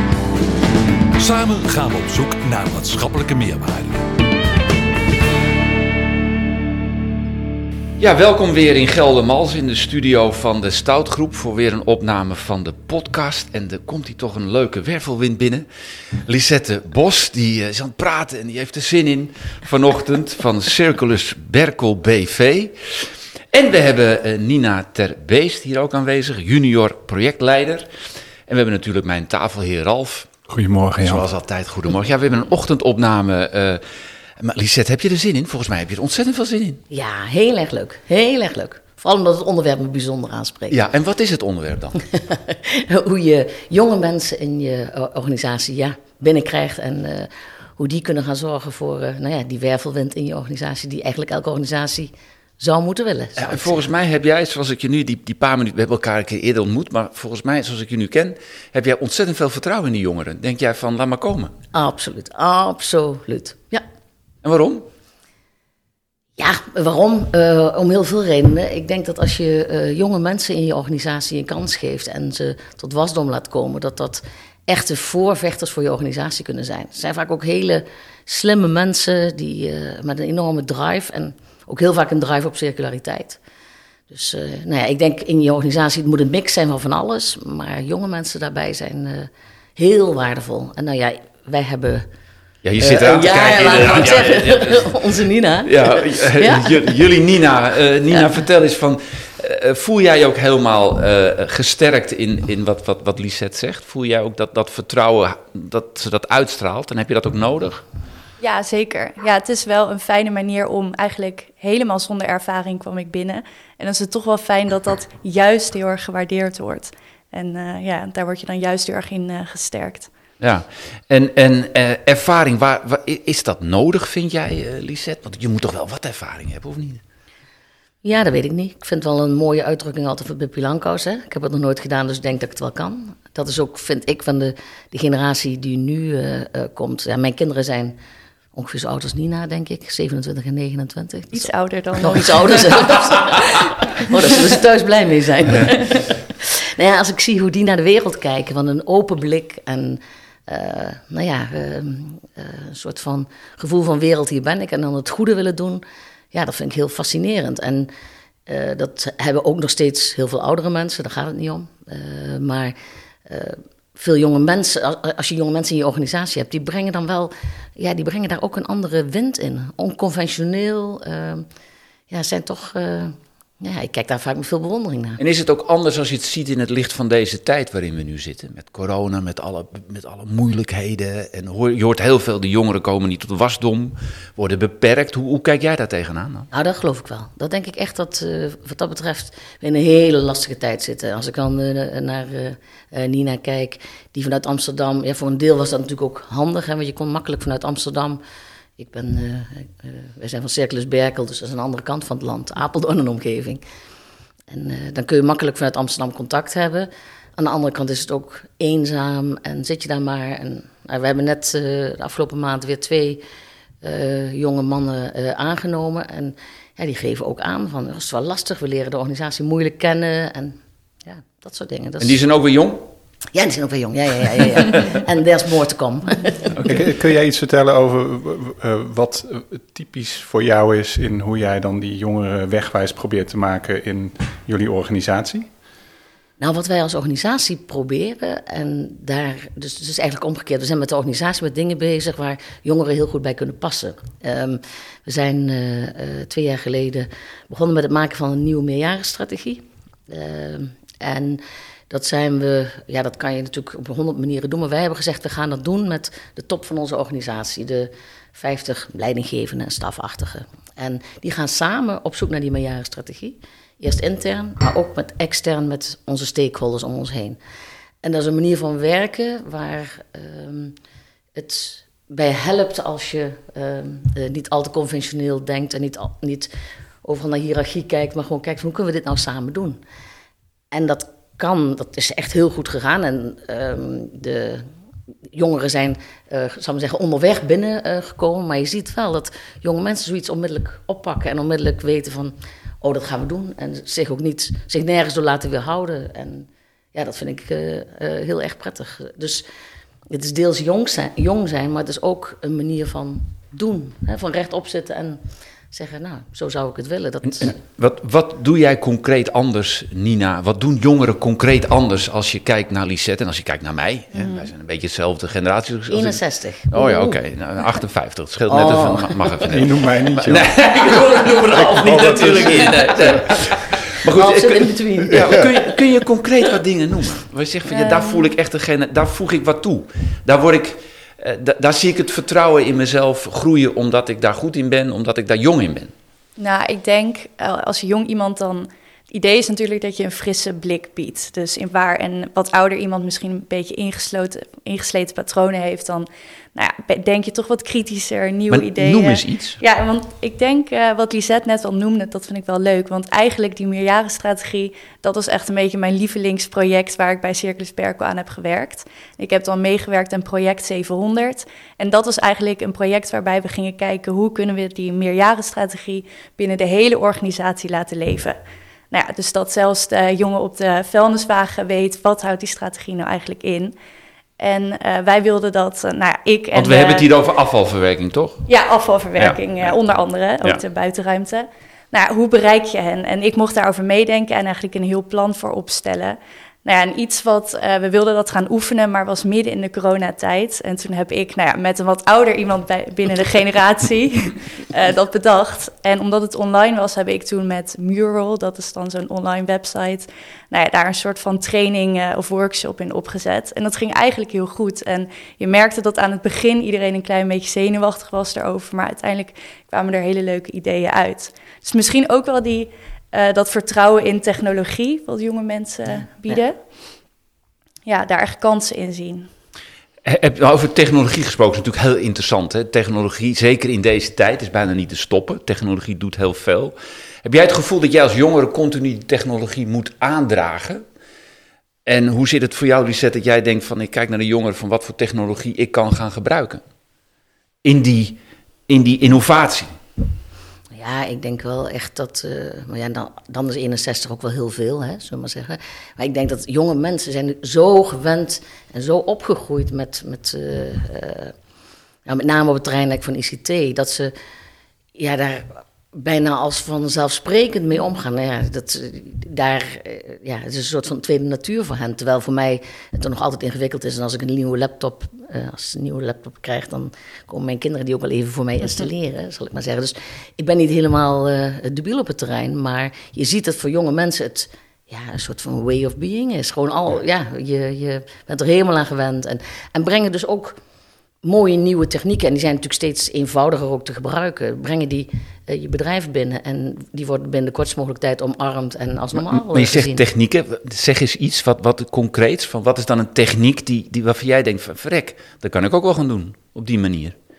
Samen gaan we op zoek naar maatschappelijke meerwaarde. Ja, welkom weer in Geldermals in de studio van de Stoutgroep voor weer een opname van de podcast. En er komt hier toch een leuke wervelwind binnen. Lisette Bos, die eh, is aan het praten en die heeft er zin in vanochtend van Circulus Berkel BV. En we hebben eh, Nina Terbeest hier ook aanwezig, junior projectleider. En we hebben natuurlijk mijn tafelheer Ralf. Goedemorgen, Jan. Zoals altijd, goedemorgen. Ja, we hebben een ochtendopname. eh, maar Lisette, heb je er zin in? Volgens mij heb je er ontzettend veel zin in. Ja, heel erg leuk. Heel erg leuk. Vooral omdat het onderwerp me bijzonder aanspreekt. Ja, en wat is het onderwerp dan? hoe je jonge mensen in je organisatie ja, binnenkrijgt en eh, hoe die kunnen gaan zorgen voor eh, nou ja, die wervelwind in je organisatie, die eigenlijk elke organisatie zou moeten willen. zou Ja, en volgens mij heb jij, zoals ik je nu, die, die paar minuten, we hebben elkaar een keer eerder ontmoet, maar volgens mij, zoals ik je nu ken, heb jij ontzettend veel vertrouwen in die jongeren. Denk jij van, laat maar komen. Absoluut, absoluut. Ja. En waarom? Ja, waarom? Eh, om heel veel redenen. Ik denk dat als je eh, jonge mensen in je organisatie een kans geeft en ze tot wasdom laat komen, dat dat echte voorvechters voor je organisatie kunnen zijn. Het zijn vaak ook hele slimme mensen die, eh, met een enorme drive en ook heel vaak een drive op circulariteit. Dus eh, nou ja, ik denk in je organisatie, het moet een mix zijn van van alles, maar jonge mensen daarbij zijn eh, heel waardevol. En nou ja, wij hebben Ja, je zit eh, eraan te ja, kijken. Onze Nina. Ja, jullie Nina. Nina, vertel eens van, voel jij je ook helemaal gesterkt in, in wat, wat, wat Lisette zegt? Voel jij ook dat, dat vertrouwen, dat ze dat uitstraalt? En heb je dat ook nodig? Ja, zeker. Ja, het is wel een fijne manier om eigenlijk helemaal zonder ervaring kwam ik binnen. En dan is het toch wel fijn dat dat juist heel erg gewaardeerd wordt. En eh, ja, daar word je dan juist heel erg in eh, gesterkt. Ja, en, en eh, ervaring, waar, waar- is dat nodig, vind jij, Lisette? Want je moet toch wel wat ervaring hebben, of niet? Ja, dat weet ik niet. Ik vind het wel een mooie uitdrukking altijd van Pippi Langkous. Hè? Ik heb het nog nooit gedaan, dus ik denk dat ik het wel kan. Dat is ook, vind ik, van de, de generatie die nu eh, eh, komt. Ja, mijn kinderen zijn ongeveer zo oud als Nina, denk ik. 27 en 29. Dus Iets ouder dan nog iets ouder zelfs. oh, daar zullen ze thuis blij mee zijn. nou ja, als ik zie hoe die naar de wereld kijken, van een open blik en... eh, nou ja, ehm, eh, een soort van gevoel van wereld, hier ben ik. En dan het goede willen doen. Ja, dat vind ik heel fascinerend. En eh, dat hebben ook nog steeds heel veel oudere mensen, daar gaat het niet om. Eh, maar eh, veel jonge mensen, als, je jonge mensen in je organisatie hebt, die brengen dan wel, ja, die brengen daar ook een andere wind in. Onconventioneel, eh, ja, zijn toch, eh, ja, ik kijk daar vaak met veel bewondering naar. En is het ook anders als je het ziet in het licht van deze tijd waarin we nu zitten? Met corona, met alle, met alle moeilijkheden. En hoor, je hoort heel veel, de jongeren komen niet tot wasdom, worden beperkt. Hoe, hoe kijk jij daar tegenaan dan? Nou, dat geloof ik wel. Dat denk ik echt dat, eh, wat dat betreft, we in een hele lastige tijd zitten. Als ik dan eh, naar eh, Nina kijk, die vanuit Amsterdam... Ja, voor een deel was dat natuurlijk ook handig, hè, want je kon makkelijk vanuit Amsterdam... Ik ben, eh, eh, wij zijn van Circulus Berkel, dus dat is aan de andere kant van het land. Apeldoorn en omgeving. En eh, dan kun je makkelijk vanuit Amsterdam contact hebben. Aan de andere kant is het ook eenzaam en zit je daar maar. En, nou, we hebben net de afgelopen maand weer twee jonge mannen aangenomen. En ja, die geven ook aan van, het is wel lastig, we leren de organisatie moeilijk kennen. En ja, dat soort dingen. Dat En die zijn ook weer jong? Ja, die zijn ook wel jong. Ja, ja, ja. ja, ja. En there's more to come. Kun- Kun jij iets vertellen over eh, wat eh, typisch voor jou is in hoe jij dan die jongeren wegwijs probeert te maken in jullie organisatie? Nou, wat wij als organisatie proberen, en daar, dus het is eigenlijk omgekeerd. We zijn met de organisatie met dingen bezig waar jongeren heel goed bij kunnen passen. Ehm, we zijn eh, eh, twee jaar geleden begonnen met het maken van een nieuwe meerjarenstrategie. Ehm, en dat zijn we, ja, dat kan je natuurlijk op honderd manieren doen, maar wij hebben gezegd, we gaan dat doen met de top van onze organisatie, de 50 leidinggevenden en stafachtigen. En die gaan samen op zoek naar die meerjarenstrategie. Eerst intern, maar ook met extern met onze stakeholders om ons heen. En dat is een manier van werken waar ehm, het bij helpt als je ehm, eh, niet al te conventioneel denkt en niet, al- niet overal naar hiërarchie kijkt, maar gewoon kijkt hoe kunnen we dit nou samen doen. En dat kan, dat is echt heel goed gegaan. En ehm, de jongeren zijn, eh zal ik zeggen, onderweg binnengekomen. maar je ziet wel dat jonge mensen zoiets onmiddellijk oppakken en onmiddellijk weten van... oh, dat gaan we doen. En zich ook niet, zich nergens door laten weerhouden. En ja, dat vind ik eh, eh, heel erg prettig. Dus het is deels jong zijn, jong zijn, maar het is ook een manier van doen. Hè? Van rechtop zitten en zeggen, nou, zo zou ik het willen. Dat... Wat, wat doe jij concreet anders, Nina? Wat doen jongeren concreet anders als je kijkt naar Lisette en als je kijkt naar mij? Hè? Mm. Wij zijn een beetje dezelfde generatie. als ik- 61. Oh ja, oké. Nou, 58. Het scheelt net Oh. even. Mag even Je net. noemt mij niet, joh. Nee, ik noem er half niet natuurlijk in. Nee, nee. Maar goed, zit kun, in between. ja, kun, je, kun je concreet wat dingen noemen? Waar je zegt van ja, daar voel ik echt degene, daar voeg ik wat toe. Daar word ik, daar zie ik het vertrouwen in mezelf groeien omdat ik daar goed in ben, omdat ik daar jong in ben. Nou, ik denk eh, als jong iemand dan. Idee is natuurlijk dat je een frisse blik biedt. Dus in waar een wat ouder iemand misschien een beetje ingesloten, ingesleten patronen heeft, dan nou ja, denk je toch wat kritischer, nieuwe Maar ideeën. noem eens iets. Ja, want ik denk eh, wat Lisette net al noemde, dat vind ik wel leuk. Want eigenlijk die meerjarenstrategie, dat was echt een beetje mijn lievelingsproject waar ik bij Circulus Perco aan heb gewerkt. Ik heb dan meegewerkt aan project 700. En dat was eigenlijk een project waarbij we gingen kijken hoe kunnen we die meerjarenstrategie binnen de hele organisatie laten leven. Nou ja, dus dat zelfs de jongen op de vuilniswagen weet, wat houdt die strategie nou eigenlijk in? En eh, wij wilden dat, eh, nou ja, ik en... Want we de- hebben het hier over afvalverwerking, toch? ja, afvalverwerking, Ja. eh, onder andere, ook Ja. de buitenruimte. Nou, hoe bereik je hen? En ik mocht daarover meedenken en eigenlijk een heel plan voor opstellen. Nou ja, en iets wat eh, we wilden dat gaan oefenen, maar was midden in de coronatijd. En toen heb ik, nou ja, met een wat ouder iemand bij, binnen de generatie eh, dat bedacht. En omdat het online was, heb ik toen met Mural, dat is dan zo'n online website, nou ja, daar een soort van training eh, of workshop in opgezet. En dat ging eigenlijk heel goed. En je merkte dat aan het begin iedereen een klein beetje zenuwachtig was daarover, maar uiteindelijk kwamen er hele leuke ideeën uit. Dus misschien ook wel die, eh, dat vertrouwen in technologie, wat jonge mensen bieden. Ja, daar echt kansen in zien. Heb je over technologie gesproken, is natuurlijk heel interessant. Hè? Technologie, zeker in deze tijd, is bijna niet te stoppen. Technologie doet heel veel. Heb jij het gevoel dat jij als jongere continu die technologie moet aandragen? En hoe zit het voor jou, Lisette, dat jij denkt van... ik kijk naar de jongeren van wat voor technologie ik kan gaan gebruiken? In die, in die innovatie. Ja, ik denk wel echt dat. eh, maar ja, dan, dan is 61 ook wel heel veel, hè, zullen we maar zeggen. Maar ik denk dat jonge mensen zijn zo gewend en zo opgegroeid met. met eh, eh, met name op het terrein van ICT, dat ze ja, daar bijna als vanzelfsprekend mee omgaan. Nou ja, dat, eh, daar, eh, ja, het is een soort van tweede natuur voor hen. Terwijl voor mij het er nog altijd ingewikkeld is. En als ik een nieuwe laptop, eh, als een nieuwe laptop krijg, dan komen mijn kinderen die ook wel even voor mij installeren, zal ik maar zeggen. Dus ik ben niet helemaal debiel op het terrein, maar je ziet dat voor jonge mensen het ja, een soort van way of being is. Gewoon al, ja, je, je bent er helemaal aan gewend. En, en brengen dus ook mooie nieuwe technieken. En die zijn natuurlijk steeds eenvoudiger ook te gebruiken. Brengen die eh, je bedrijf binnen en die worden binnen de kortst mogelijke tijd omarmd en als normaal Maar je eh, zegt gezien. technieken, zeg eens iets wat, wat concreets. Van wat is dan een techniek die, die, waarvan jij denkt van... verrek, dat kan ik ook wel gaan doen, op die manier.